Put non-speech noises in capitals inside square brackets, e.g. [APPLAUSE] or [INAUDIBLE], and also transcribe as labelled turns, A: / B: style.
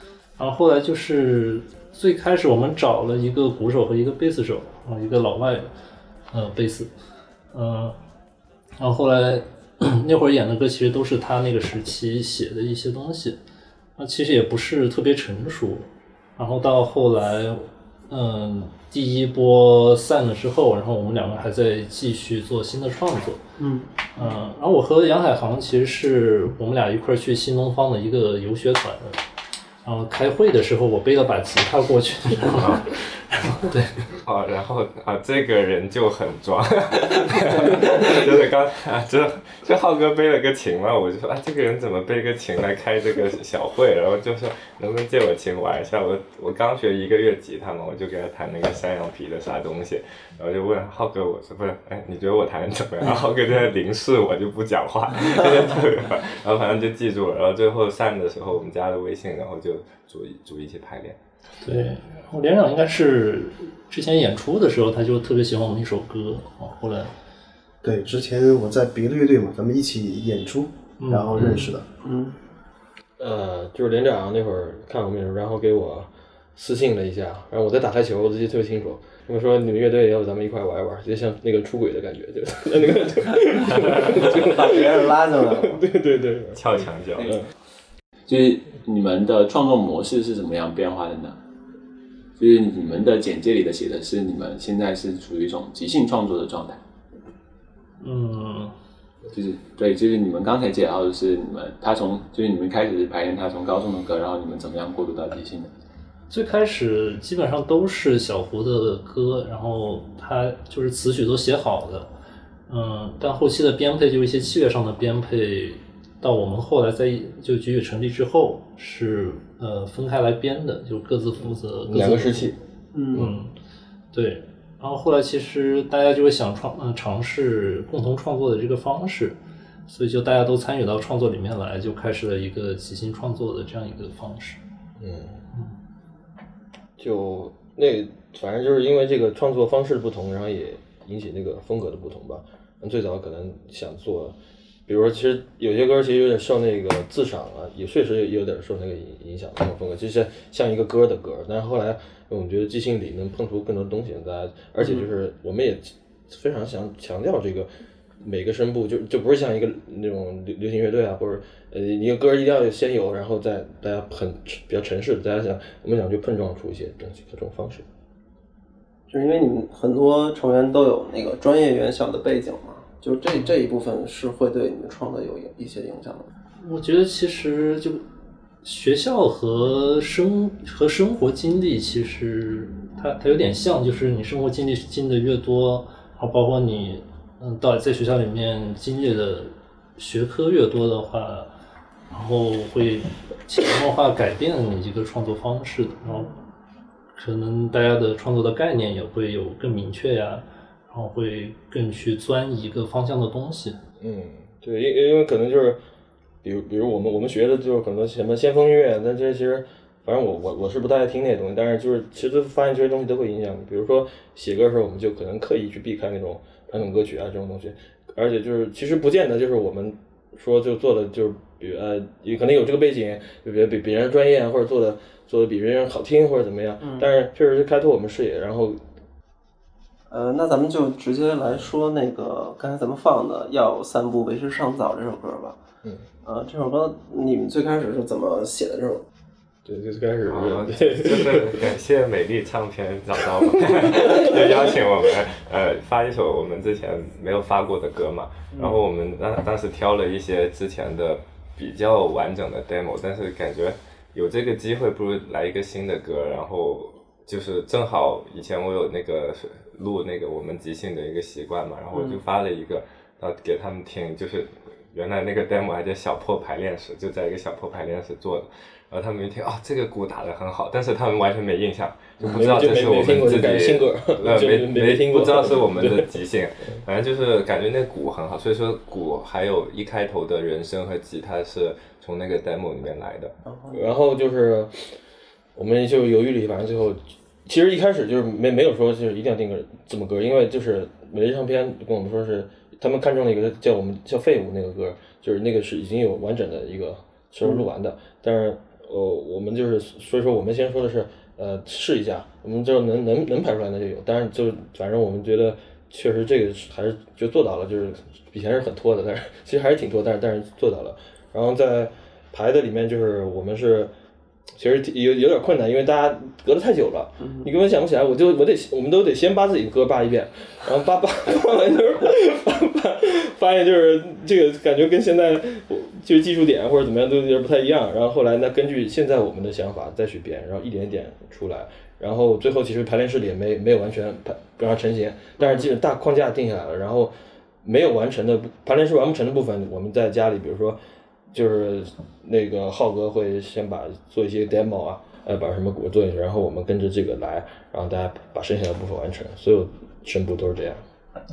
A: 然后后来就是最开始我们找了一个鼓手和一个贝斯手，然后一个老外呃贝斯，嗯、然后后来 [CLEARS THROAT] 那会儿演的歌其实都是他那个时期写的一些东西，那其实也不是特别成熟。然后到后来，嗯，第一波散了之后，然后我们两个还在继续做新的创作。
B: 嗯
A: 嗯，然后我和杨海航其实是我们俩一块儿去新东方的一个游学团，然后开会的时候我背了把吉他过去，然 [LAUGHS] 后 [LAUGHS] 对，
C: 哦，然后啊，这个人就很装，[LAUGHS] 就是刚啊，这这浩哥背了个琴嘛，我就说啊，这个人怎么背个琴来开这个小会？然后就说能不能借我琴玩一下？我我刚学一个月吉他嘛，我就给他弹那个山羊皮的啥东西，然后就问浩哥，我说不是，哎，你觉得我弹的怎么样？浩哥在那凝视我，就不讲话，[LAUGHS] 真的特别烦。然后反正就记住了，然后最后散的时候我们加了微信，然后就组组一起排练。
A: 对，然后连长应该是之前演出的时候，他就特别喜欢我们一首歌，啊，后来
B: 对，之前我在别的乐队嘛，咱们一起演出，然后认识的。
D: 嗯，
E: 呃，就是连长那会儿看我们，然后给我私信了一下，然后我在打台球，我记得特别清楚。他们说你们乐队要不咱们一块玩一玩，就像那个出轨的感觉，就 [LAUGHS] 那个就就
D: 把别人拉进来了。
E: 对 [LAUGHS] 对对，
C: 撬墙角。
E: 嗯，
F: 就是你们的创作模式是怎么样变化的呢？就是你们的简介里的写的是你们现在是处于一种即兴创作的状态，
A: 嗯，
F: 就是对，就是你们刚才介绍的是你们他从就是你们开始排练他从高中的歌，然后你们怎么样过渡到即兴的？
A: 最开始基本上都是小胡的歌，然后他就是词曲都写好的，嗯，但后期的编配就是一些器乐上的编配，到我们后来在就局域成立之后是呃分开来编的，就各自负责各自
E: 两个时期，
A: 嗯，对。然后后来其实大家就会想创嗯尝试共同创作的这个方式，所以就大家都参与到创作里面来，就开始了一个即兴创作的这样一个方式。
E: 嗯，就那反正就是因为这个创作方式的不同，然后也引起那个风格的不同吧。最早可能想做，比如说其实有些歌其实有点受那个自赏啊，也确实有点受那个影影响那种风格，就像像一个歌的歌。但是后来我们觉得即兴里能碰出更多东西，大家而且就是我们也非常想强调这个每个声部就就不是像一个那种流流行乐队啊，或者呃一个歌一定要先有，然后再大家很比较城市，大家想我们想去碰撞出一些东西，这种方式。
D: 就是因为你们很多成员都有那个专业院校的背景嘛，就这这一部分是会对你的创作有影一些影响的。
A: 我觉得其实就学校和生和生活经历，其实它它有点像，就是你生活经历经历的越多，然后包括你嗯到在学校里面经历的学科越多的话，然后会潜移默化改变你一个创作方式，然后可能大家的创作的概念也会有更明确呀，后会更去钻一个方向的东西。
E: 嗯，对，因因为可能就是，比如比如我们我们学的就是很多什么先锋音乐，但这其实反正我我我是不太爱听那些东西，但是就是其实发现这些东西都会影响你。比如说写歌的时候，我们就可能刻意去避开那种传统歌曲啊这种东西，而且就是其实不见得就是我们说就做的就是比如呃也可能有这个背景，就比比别人专业啊，或者做的做的比别人好听或者怎么样，但是确实是开拓我们视野，然后
D: 呃，那咱们就直接来说那个刚才咱们放的《要散步为时尚早》这首歌吧。
E: 嗯，
D: 呃，这首歌你们最开始是怎么写的这首？
E: 对最开始
C: 啊，[LAUGHS]
E: 是
C: 就是感谢美丽唱片找到我们，[LAUGHS] 就邀请我们呃发一首我们之前没有发过的歌嘛。然后我们当当时挑了一些之前的比较完整的 demo，但是感觉有这个机会，不如来一个新的歌。然后就是正好以前我有那个录那个我们即兴的一个习惯嘛，然后我就发了一个，然后给他们听，就是原来那个 demo 还在小破排练室，就在一个小破排练室做的。然后他们一听啊、这个鼓打得很好，但是他们完全没印象，就不知道这是我们自己 [LAUGHS] 没
E: 没没听过
C: 不知道是我们的即兴，[LAUGHS] 反正就是感觉那鼓很好，所以说鼓还有一开头的人声和吉他是从那个 demo 里面来的。
E: 然后就是我们就犹豫了，一晚上最后其实一开始就是没没有说就是一定要定个这么歌，因为就是美丽唱片跟我们说是他们看中了一个叫我们叫废物那个歌，就是那个是已经有完整的一个是录完的，但是呃我们就是所以说我们先说的是呃试一下，我们就能能能排出来那就有，但是就反正我们觉得确实这个是还是就做到了，就是以前是很拖的，但是其实还是挺拖，但是但是做到了。然后在排的里面，就是我们是其实有有点困难，因为大家隔得太久了，你根本想不起来。我就我得我们都得先把自己的歌扒一遍，然后扒扒 [LAUGHS] 扒完就是扒扒发现就是这个感觉跟现在就是技术点或者怎么样都有点不太一样。然后后来呢，根据现在我们的想法再去编，然后一点一点出来。然后最后其实排练室里也没没有完全排不让它成型，但是基本大框架定下来了，然后没有完成的排练室完不成的部分，我们在家里比如说。就是那个浩哥会先把做一些 demo 啊，呃，把什么鼓做进去，然后我们跟着这个来，然后大家把剩下的部分完成，所有声部都是这样。